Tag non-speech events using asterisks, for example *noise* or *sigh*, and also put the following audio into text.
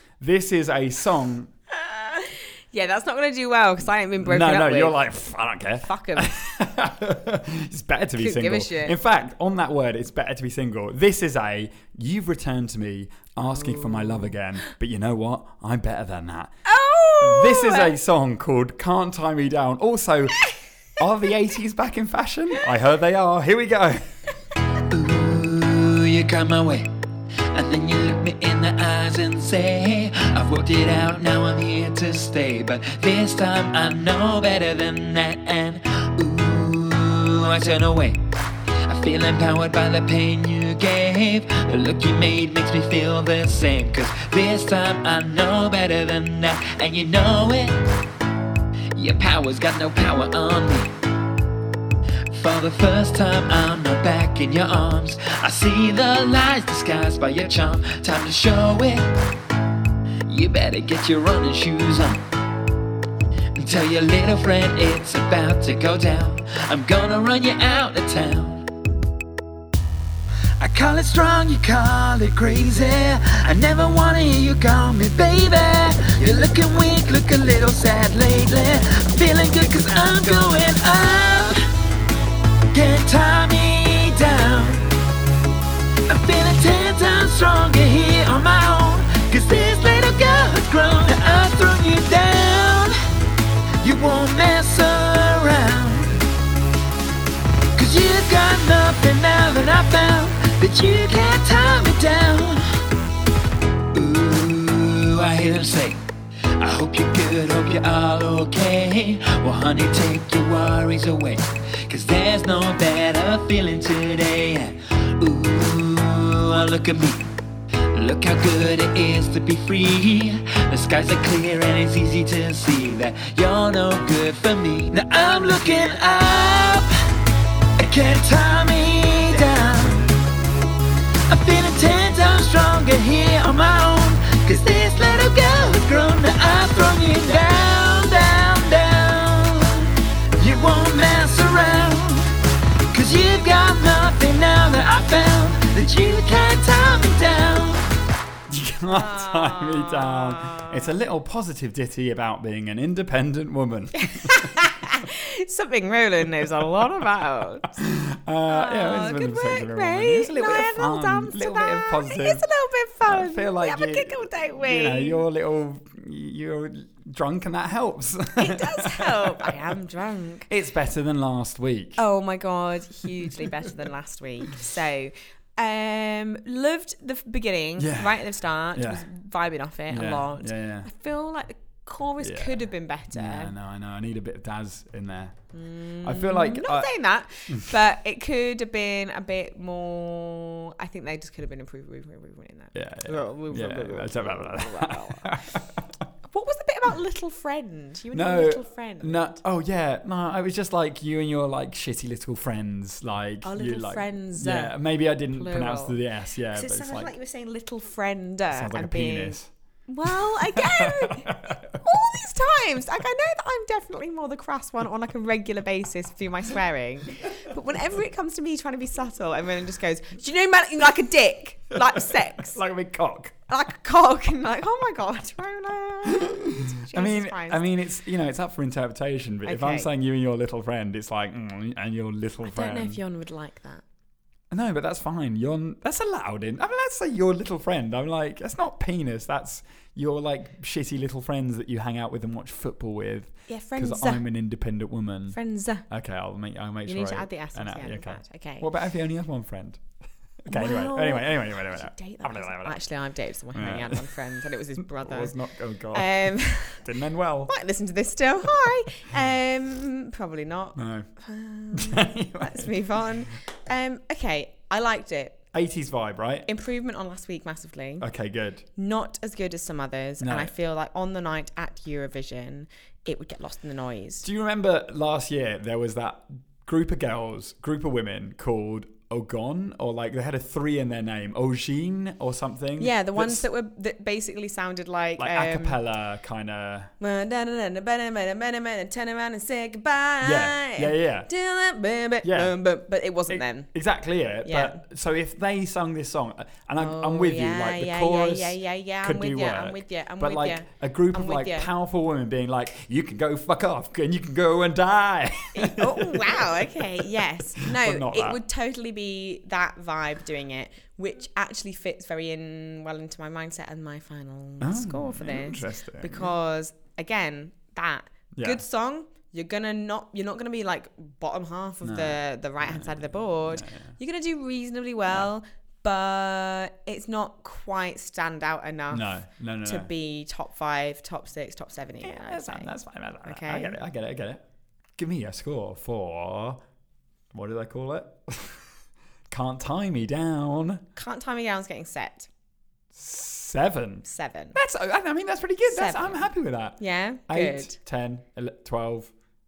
This is a song. Yeah, that's not gonna do well because I ain't been broken No, up no, with. you're like, "Pff, I don't care. fuck 'em. *laughs* it's better to be Couldn't single. give a shit. In fact, on that word, it's better to be single. This is a you've returned to me asking for my love again, but you know what? I'm better than that. oh, This is a song called Can't Tie Me Down. Also, are the 80s back in fashion? I heard they are. Here we go. *laughs* Ooh, you come my way. And then you look me in the eyes and say, I've worked it out, now I'm here to stay. But this time I know better than that. And ooh, I turn away. I feel empowered by the pain you gave. The look you made makes me feel the same. Cause this time I know better than that. And you know it. Your power's got no power on me. For the first time, I'm not back in your arms. I see the lies disguised by your charm. Time to show it. You better get your running shoes on. And tell your little friend it's about to go down. I'm gonna run you out of town. I call it strong, you call it crazy. I never wanna hear you call me baby. You're looking weak, look a little sad lately. I'm feeling good cause I'm going up. Can't tie me down. I'm feeling ten times stronger here on my own. Cause this little girl has grown. I've thrown you down. You won't mess around. Cause you got nothing now that I found that you can't tie me down. Ooh, I hear them say. I hope you're good, hope you're all okay. Well, honey, take your worries away. Cause there's no better feeling today. Ooh, look at me. Look how good it is to be free. The skies are clear and it's easy to see that you're no good for me. Now I'm looking up. It can't tie me down. I'm feeling ten times stronger here on my own. Cause this little girl has grown. Now I've thrown you down, down, down. You won't mess around. Cause you've got nothing now that I found that you can't tie me down. You can't tie me Ah. down. It's a little positive ditty about being an independent woman. Something Roland knows a lot about. *laughs* Uh, yeah, it's Oh, been good a sense work, of everyone. mate. It's a little bit of Lionel fun, Dance to little bit of that. positive. It's a little bit of I fun. feel like we have you- a giggle, don't we? You know, you're little, you're drunk, and *laughs* that helps. It does help. I am drunk. it's better than last week. Oh my god, hugely better than last week. So, um, loved the f- beginning, Yeah. right at the start. Yeah. Was vibing off it a Yeah, lot. yeah, yeah. I feel like the chorus Yeah. could have been better. Yeah, no, I know. I need a bit of Daz in there. I feel like I'm Mm, not I- saying *laughs* that, but it could have been a bit more. I think they just could have been improved. improved, improved Oh, in that. *laughs* Yeah, yeah, yeah, that's- blah, blah, *laughs* blah. *laughs* What was the bit about little friend? You and No, your little friend. No, oh yeah, no. It was just like you and your like shitty little friends, like Our you, little like, friends, Yeah, uh, maybe I didn't pronounce plural. the S. Yeah, Because but it it's sounded like, like, you were saying little friender. sounds like and a being, penis. *laughs* Well, *laughs* again, all these times, like I know that I'm definitely more the crass one on like a regular basis through my swearing, but whenever it comes to me trying to be subtle, everyone just goes, "Do you know man like a dick, like sex, like, like a big cock. a cock?" And like, "Oh my god, *laughs* Roland." *laughs* I Jesus mean, Christ. I mean, it's you know, it's up for interpretation. But if I'm Okay. saying you and your little friend, it's like mm, and your little I friend. don't know if Yon would like that. No, but that's fine. You're n- that's allowed in. I mean, let's say your little friend. I'm like, that's not penis. That's your like shitty little friends that you hang out with and watch football with. Yeah, Because friends. I'm an independent woman. Friends. Okay, I'll make I'll make You sure. need to I- add the S and at the I- end of okay. that, okay. What about if you only have one friend? *laughs* okay. Well, anyway, anyway, anyway, anyway, anyway. Did you date that Blah, blah, blah, person? blah. Actually, I've dated someone who only Yeah. had one friend, and it was *laughs* his brother. It was not. Oh god. Um, *laughs* Didn't end well. might listen to this still. *laughs* Hi. Um, probably not. No. *laughs* Let's move on. Um, okay, I liked it. 80s vibe, right? Improvement on last week massively. Okay, good. Not as good as some others, No. and I feel like on the night at Eurovision, it would get lost in the noise. Do you remember last year there was that group of girls, group of women called Ogon, or like they had a three in their name, Ogine or something? yeah, the ones that's that were that basically sounded like like a um, cappella kind of. "Well, da- da- da- da- ba- da- ba- da- ba- da- ba- da- Turn around and say goodbye. Yeah, yeah, yeah. Do that, baby. Yeah. Um, But, but it wasn't them. Exactly it. Yeah. But so if they sung this song, uh, and I'm, I'm Oh, with yeah, you, like the yeah, yeah, chorus yeah, yeah, yeah, I'm could with do ya, work. I'm with ya, I'm but with like ya. a group I'm of with like ya. powerful women being like, "You can go fuck off, and you can go and die." *laughs* *laughs* oh wow okay yes But no not it that. would totally be that vibe doing it which actually fits very in well into my mindset and my final score for this Oh, interesting. because again that Yeah. good song you're gonna not you're not gonna be like bottom half of the the right hand side of the board you're gonna do reasonably well But it's not quite stand out enough No, no, no, to no. be top five, top six, top seven. Even, I'd that's, fine, say. that's fine. that's fine. I Okay. get it. I get it. I get it. Give me a score for what did I call it? *laughs* Can't tie me down. Can't Time Me Down's getting set. Seven. Seven. That's. I mean, that's pretty good. That's, I'm Seven. happy with that. Yeah, good. Eight, ten, ele- twelve.